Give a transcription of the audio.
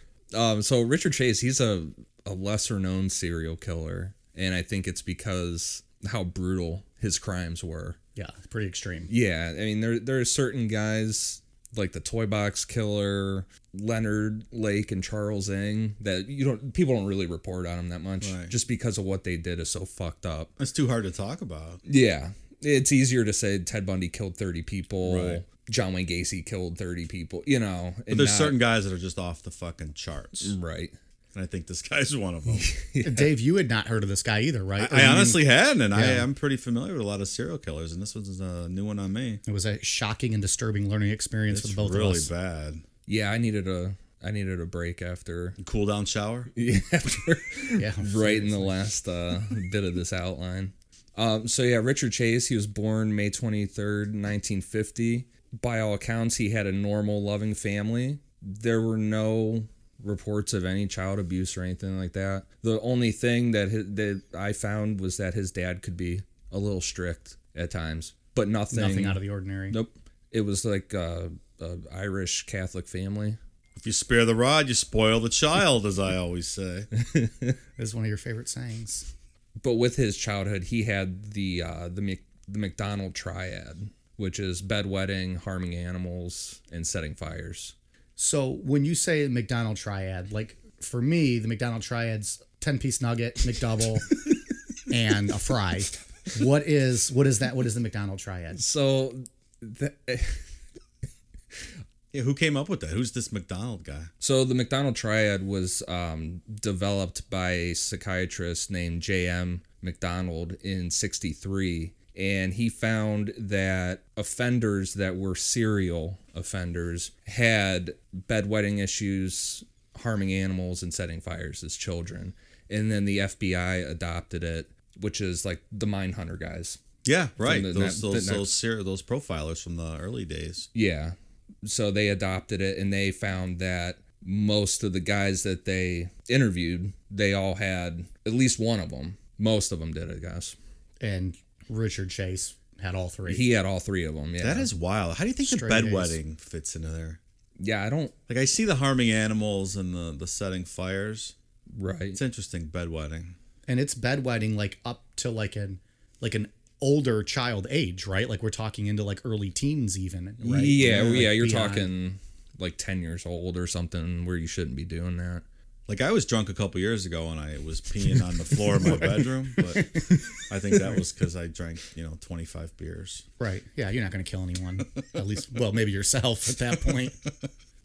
Um, so Richard Chase, he's a, a lesser known serial killer, and I think it's because how brutal his crimes were. yeah, it's pretty extreme. Yeah, I mean there there are certain guys like the Toy Box Killer, Leonard Lake, and Charles Ng that you don't people don't really report on them that much Right. just because of what they did is so fucked up. That's too hard to talk about. Yeah. It's easier to say Ted Bundy killed 30 people, Right. John Wayne Gacy killed 30 people, you know. But and there's not- certain guys that are just off the fucking charts. Right. And I think this guy's one of them. Dave, you had not heard of this guy either, right? I, I mean, honestly hadn't, and I, Yeah. I'm pretty familiar with a lot of serial killers, and this was a new one on me. It was a shocking and disturbing learning experience It's for both really of us. bad. Yeah, I needed a I needed a break after Cool down shower. after Yeah. writing the last uh, bit of this outline. Um, so yeah, Richard Chase, he was born May 23rd, 1950. By all accounts, he had a normal, loving family. There were no reports of any child abuse or anything like that. The only thing that hi- that I found was that his dad could be a little strict at times, but nothing Nothing out of the ordinary. Nope. It was like uh, a Irish Catholic family. If you spare the rod, you spoil the child, as I always say. This is one of your favorite sayings. but with his childhood, he had the uh, the Mc, the McDonald triad, which is bedwetting, harming animals, and setting fires. So when you say McDonald triad, like for me, the McDonald triad's ten piece nugget, McDouble, and a fry. What is what is that? What is the McDonald triad? So, the, Yeah, who came up with that? Who's this McDonald guy? so the McDonald triad was um, developed by a psychiatrist named J.M. McDonald in '63, and he found that offenders that were serial offenders had bedwetting issues, harming animals and setting fires as children. And then the FBI adopted it, which is like the mine hunter guys. Yeah, right. the those na- those the na- those, ser- those profilers from the early days. Yeah. So they adopted it and they found that most of the guys that they interviewed, they all had at least one of them. Most of them did, I guess. And Richard Chase had all three. He had all three of them. Yeah. That is wild. How do you think Straight the A's. bedwetting fits into there? Yeah, I don't. Like I see the harming animals and the the setting fires. Right. It's interesting bedwetting. and it's bedwetting like up to like an like an older child age, right? Like we're talking into like early teens even, right? Yeah, yeah, you're beyond. talking like 10 years old or something where you shouldn't be doing that. Like I was drunk a couple years ago and I was peeing on the floor of my bedroom, but I think that was because I drank you know 25 beers. Right. Yeah, you're not going to kill anyone. At least well, maybe yourself at that point.